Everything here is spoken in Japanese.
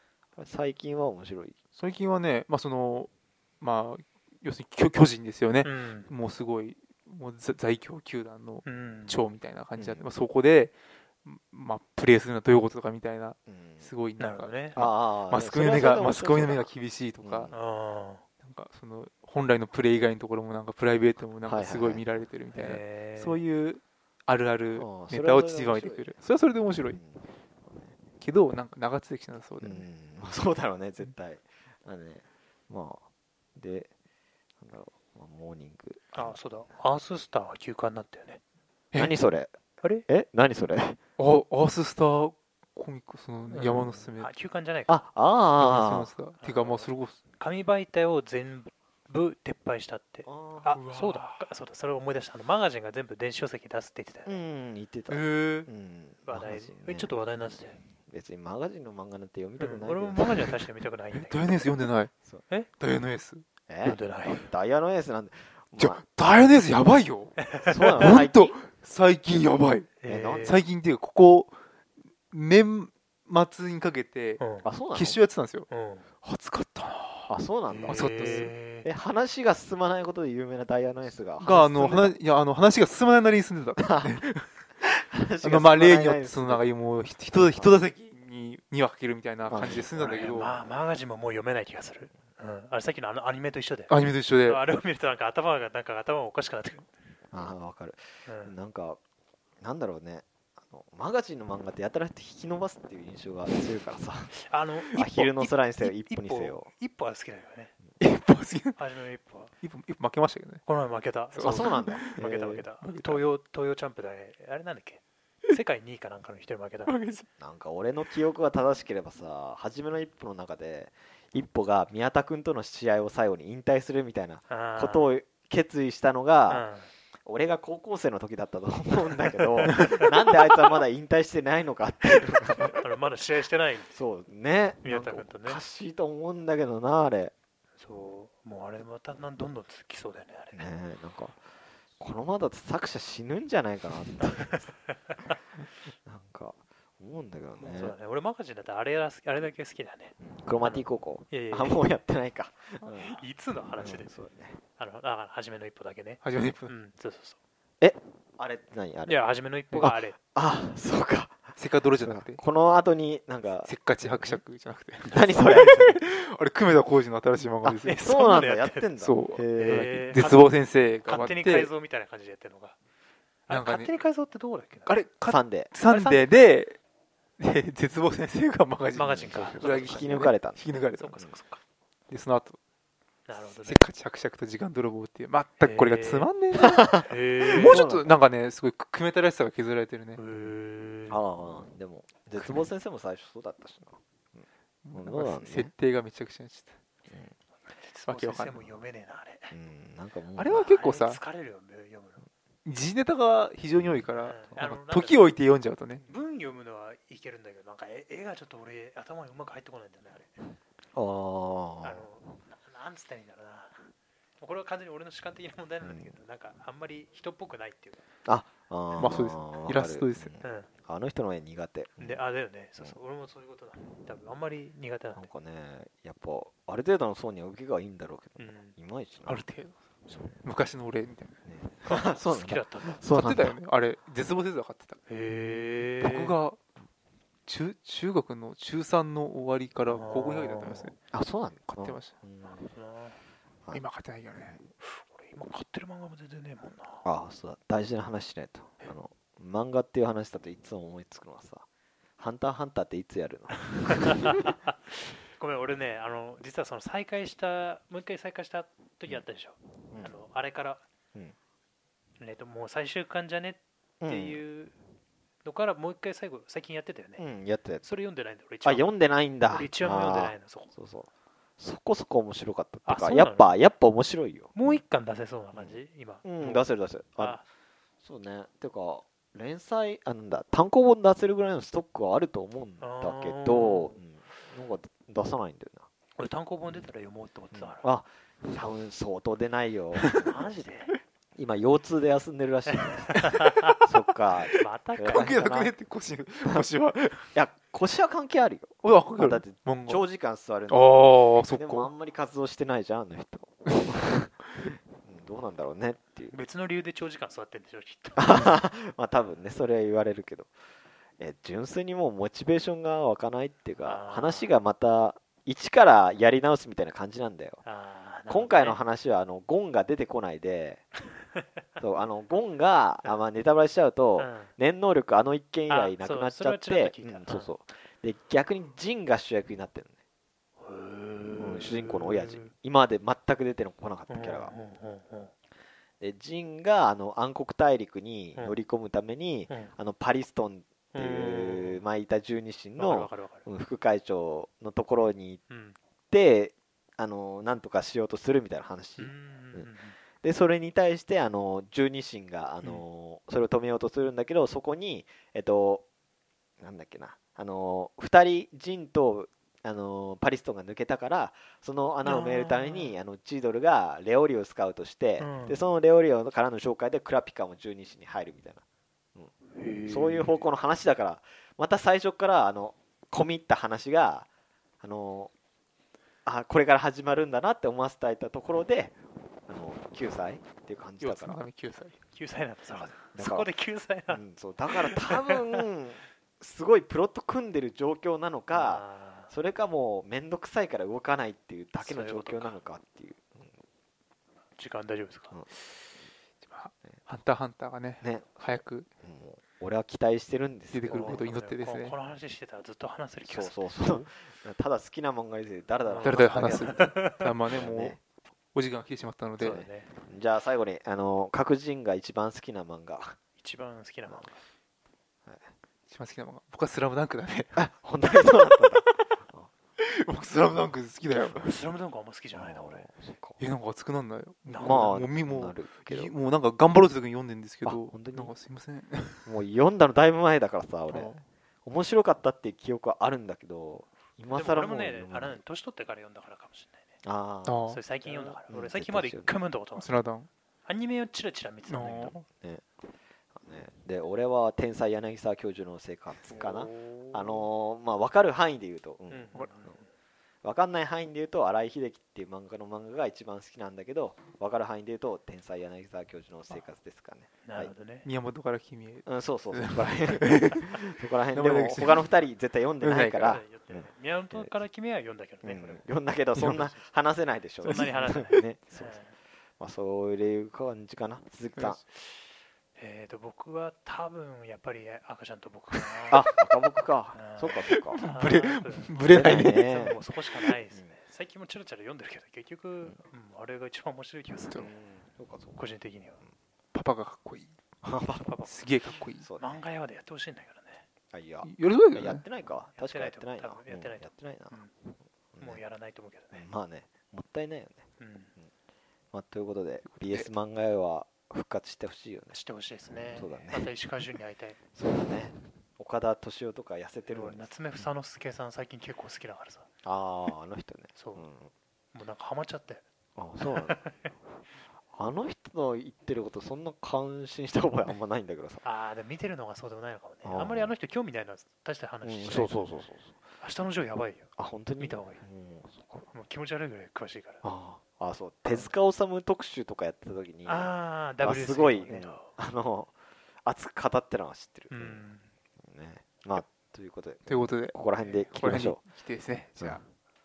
最近は面白い、最近はね、まあそのまあ、要するに巨巨人ですよね、うんもうすごいもうざ在京球団のうん長みたいな感じになって、うんまあ、そこで、まあ、プレーするのはどういうこととかみたいな、すごいななるんほか、どねああマスコミの目がマスコミの目が厳しいとか、うんあなんかその本来のプレー以外のところもなんかプライベートもなんはかいはいはいすごい見られてるみたいな、あそういういうあるあるああネタをちりばめてくる、それはそれで面白いけど、なんか長続きしなさそううだんよね。まあそうだろうね絶対あのねまあでなんだろう、まあ、モーニングあそうだアーススターは休刊になったよねえ何それあれえ何それあアーススターコミックスのね山のすすめ、あ休刊じゃないかあああーてかまあそれこそ紙媒体を全部撤廃したってあーあうわーそうだそうだそれを思い出したあのマガジンが全部電子書籍出すって言ってたようね、ん言ってた、えうんマ話題ガでジンねえちょっと話題になってたよ、別にマガジンの漫画なんて読みたくないけ俺どもマガジンは大して見たくないんだけダイアどナエース読んでないそうえダイアナエースえ読んでないダイヤのエースなんで、じゃまダイアナエースやばいよあ、そうなほんの最近と最近やばいえなん最近っていうかここ年末にかけてうんあそうなの決勝やってたんですようん暑かったなあそうなんだあそうだったっすへえ話が進まないことで有名なダイヤのエースががあの話話いやあの話が進まないなりに進んでた話あがのまあ進まない例によってそのなんかもうひとひと打席に2はかけるみたいな感じで進んだんだけ俺どまあアマガジンももう読めない気がする、うん、あれさっきのあのアニメと一緒だよニメと一緒であれを見るとなんか頭がなんか頭がおかしくなってくる、あーわかるうんなんかなんだろうねあのマガジンの漫画ってやたらと引き伸ばすっていう印象が強いからさあのアヒルの空にせよ一一歩にせよ一歩は好きだよね一歩すぎる味の一歩は一歩一歩負けましたけどねこの前負けたそうあそうなんだ負けた負けえた負けた東洋東洋チャンプだねあれなんだっけ世界2位かなんかの人に負けたーなんか俺の記憶が正しければさ初めの一歩の中で一歩が宮田君との試合を最後に引退するみたいなことをを決意したのが、俺が高校生の時だったと思うんだけど なんであいつはまだ引退してないのかっていうあのまだ試合してないそうね宮田君となんかねおかしいと思うんだけどなあれそもうあれまたなんどんどん続きそうだよねあれねえなんかこのままだと作者死ぬんじゃないかなってなんか思うんだけどねそうだね俺マガジンだったらあれらすあれだけ好きだねクロマティ高校いやいやあもうやってないか、うんいつの話うでんすそうだねあのだから初めの一歩だけね初めの一う歩んそうそうそあれって何あういれや初めの一歩があれあそうかセカドロじゃなくてこの後になんかせっかち伯爵じゃなくて何それあれ久米田浩二の新しい漫画ですよあえそうなんだそんなのややっってんてんだそうへええー絶望先生が勝手終わっにて改造みたいな感じでやってるのがあれなんかね勝手に改造ってどうだっけなあれかサンデサンデーでで絶望先生がマガジンマガジンか裏切引ったき抜かれたんだ引き抜かれたそうかそうかそうかでその後なるほどせねっかち伯爵と時間泥棒っていう全くこれがつまんねえなへーもうちょっとなんかねすごいくめたらしさが削られてるねへーーああでも絶望先生も最初そうだったしなうんなどうんなかんだ設定がめちゃくちゃにちゃっ絶望わけわかん先生ないも読めねえなあれうんなんかもうあれは結構さあれ疲れるよ読むのた時事ネタが非常に多いから、うんなんあかのなんか時を置いて読んじゃうとね文読むのはいけるんだけどなんか絵絵がちょっと俺頭にうまく入ってこないんだよねあれあああのななんつったらいいんだろうなこれは完全に俺の主観的な問題なんだけど、なんかあんまり人っぽくないっていうあーまあそうですわかるイラストですようんか、あの人の絵苦手うん、であだよねそうそう、俺もそういうことだ多分あんまり苦手なんなんだよかねやっぱある程度の層には受けがいいんだろううけど、んいまいちなある程 度昔の俺みたいねそうな好んきだだったんだそうな買っなんてだたよねあれ絶望せずは買ってた、へえ僕が中中学の中3の終わりから高校にかけてやってますねあそうなんだ、買ってましたうんた今買ってないけどね俺今買ってる漫画も全然ねえもんなああそうだ大事な話しないとあの漫画っていう話だといつも思いつくのはさ「ハンターハンター」っていつやるのごめん俺ねあの実はその再開したもう一回再開した時あったでしょ、あのあれから、うんえっともう最終巻じゃねうんっていうのからもう一回最後最近やってたよね、うん、うん、やったやつそれ読んでないんだ俺一あ話も読んでないんだ俺一話も読んでないあのそこーそうそうそこそこ面白かったっていうあかそうなやのっぱやっぱ面白いよもう一巻出せそうな感じ、今うん出せる出せるああそうねてか連載あなんだ単行本出せるぐらいのストックはあると思うんだけど、うん、なんか出さないんだよな俺単行本出たら読もうと思ってたかあ多分相当出ない よら、マ ジで今腰痛で休んでるら しいそっかいまたえ関か係なくねって腰腰はや腰は関係あるよ俺分かだっるて漫画長時間座るのああそっでもあかんまり活動してないじゃんあの人 うんどうなんだろうねっていう別の理由で長時間座ってんでしょきっとまあ多分ねそれは言われるけどえ純粋にもうモチベーションが湧かないっていうかあー話がまた一からやり直すみたいな感じなんだよあーなるほどね今回の話はあのゴンが出てこない でそうあのゴンがあ、まあ、ネタバレしちゃうと、うん念能力あの一件以外あなそくうなっちゃっそれはてちうらっと聞いたんそうそうで逆にジンが主役になってるのね、うん主人公の親父今まで全く出てこなかったキャラが、うんうんうんうんでジンがあの暗黒大陸に乗り込むために、うんあのパリストンっていう、まあ、いた十二神のわかるわかるわかるうん副会長のところに行っうんてあのなんとかしようとするみたいな話、うんうんうんでそれに対してあの十二神があの、それを止めようとするんだけどそこにえっとなんだっけなあの二人ジンとあのパリストンが抜けたからその穴を埋めるためにあのチードルがレオリオをスカウトして、うんでそのレオリオからの紹介でクラピカも十二神に入るみたいなそういう方向の話だからまた最初からあの込み入った話があのあこれから始まるんだなって思わせてあげたところであの救済っていう感じ4だつかのら、神9歳救済なんだそこらそこで救済うなんん、そうだから多分すごいプロット組んでる状況なのか あそれかもう面倒くさいから動かないっていうだけの状況なのかっていうー時間大丈夫ですかまあハンターハンターがねね、早くもう俺は期待してるんです出てくることを祈ってですこねこの話してたらずっと話せる気そがうするそうそうただ好きな漫画でだらだらだらだら話すだただまあねけだもう ねお時間が来てしまったのでそうだねじゃあ最後にあの各人が一番好きな 漫画一番好きな漫一番好きな漫画僕は「スラムダンクだねあ本当にそう だったんだ僕「スラムダンク好きだよ画スラムダンクあんま好きじゃないな俺そっかえなんか熱くなんないよまあもまうあもみなもるけどいもうなんか頑張ろうって時に読んでんですけあど本当になんかすいませんもう読んだのだいぶ前だからさ俺あ面白かったっていう記憶はあるんだけど今でも更俺ももうね読あまないれ年取ってから読んだからかもしれないねあああそれ最近読んだから、うん俺最近まで一回も読んだことあないスラダンアニメをチラチラ見てたんだけどのねで俺は天才柳沢教授の生活かなおーあのーまあ分かる範囲で言うと、うんうんうん分かんない範囲で言うと新井秀樹っていう漫画の漫画が一番好きなんだけど分かる範囲で言うと天才柳沢教授の生活ですかねなるほどね、宮本から君へうん、そうそうそこら辺そこら名辺で 前だもけ知ってる他の二人絶対読んでないかあら、言ってね宮本から君は読んだけどうね、んこれも読んだけどそんな話せないでしょそんなに話せない、ねそううんまあそういう感じかな鈴木さんえー、と僕は多分やっぱり赤ちゃんと僕かなあ赤僕かうんそっかそっか多分ブレブレないね出そうもうそこしかないですね、うん最近もチラチラ読んでるけど結局、うんあれが一番面白い気がすちょるっそうかそうか個人的にはパパがかっこいいパパすげえかっこいいそうだね漫画屋でやってほしいんだけどねあいややりそうだけどやっねてないかやっ確かてなやいっとてないな多分やってないうんとやってないなもうやらないと思うけどね、まあねもったいないよねうん、まあということで BS 漫画家は復活してほしいよねしてほしいですねそうだねまた石川純に会いたいそうだね岡田敏夫とか痩せてるもんね夏目房之助さん最近結構好きだからさあああの人ねそうんもうなんかハマっちゃってあそうなのあの人の言ってることそんな感心した覚えあんまないんだけどさ、ああでも見てるのがそうでもないのかもねああーんまりあの人興味ないな大したう話んしないそうそうそうそう明日のジョーやばいよあ本当に見た方がいいうんそっかもう気持ち悪いぐらい詳しいからあーあそう手塚治虫特集とかやってた時にあああ W すごい、ねうんの熱く語ってるのは知ってる、うんねまあということでということでここら辺で聞こきこらまし辺にょ来てですねうじゃあ